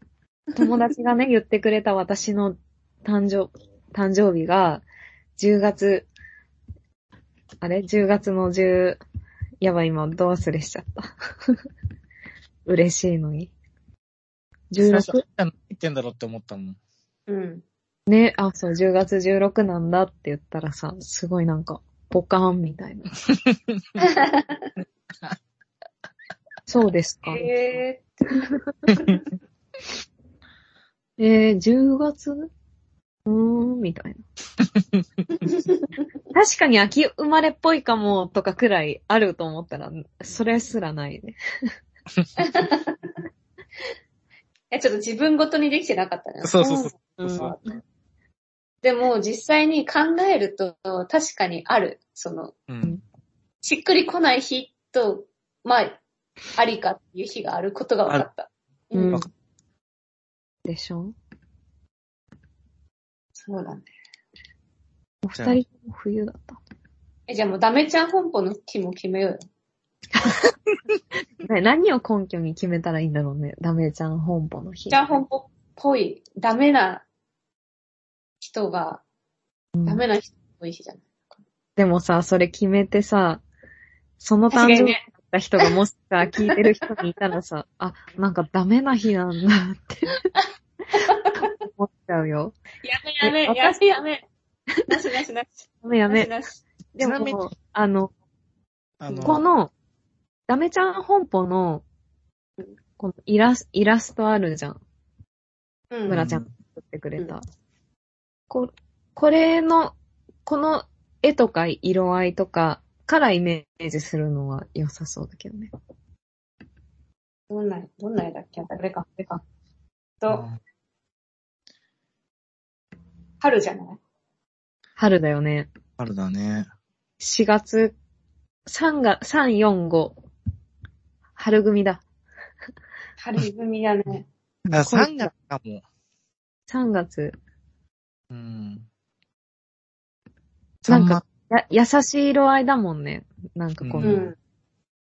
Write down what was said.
友達がね、言ってくれた私の誕生、誕生日が、10月、あれ ?10 月の10、やばい、今、ど忘れしちゃった。 嬉しいのに。最初 16? 何言ってんだろうって思ったもん。うん。ね、あ、そう、10月16なんだって言ったらさ、すごいなんか、ポカーンみ たいな。そうですか。ええー、10月うーん、みたい な。確かに秋生まれっぽいかもとかくらいあると思ったら、それすらないね。え、ちょっと自分ごとにできてなかったね。そうそうそう。うんそうでも実際に考えると確かにある。その、うん。しっくりこない日と、まあ、ありかっていう日があることが分かった。ううんん。でしょそうだね。お二人とも冬だった。え、じゃあもうダメちゃん本舗の日も決めようよ。ね何を根拠に決めたらいいんだろうね。ダメちゃん本舗の日。ちゃん本舗っぽい、ダメな人が、うんダメな人っぽい日じゃない。でもさ、それ決めてさ、その誕生日だった人がもしさ、聞いてる人にいたらさ、あ、なんかダメな日なんだって 思っちゃうよ。やめやめ、やめやめ。なしなしなし。ダメやめ。なしなし。でちなみにも、あの、あこの、の、ダメちゃん本舗の、このイラスイラストあるじゃん。う村ん。ちゃんが作ってくれた。うんここれの、この絵とか色合いとかからイメージするのは良さそうだけどね。どんな、どんな絵だっけあれか、あれか。と、春じゃない春だよね。あるだね。 4月、3が、3、4、5。春組だ。春組だね。あ、3月かも。 3月。うん。なんかや、優しい色合いだもんね。なんかこうの、ん。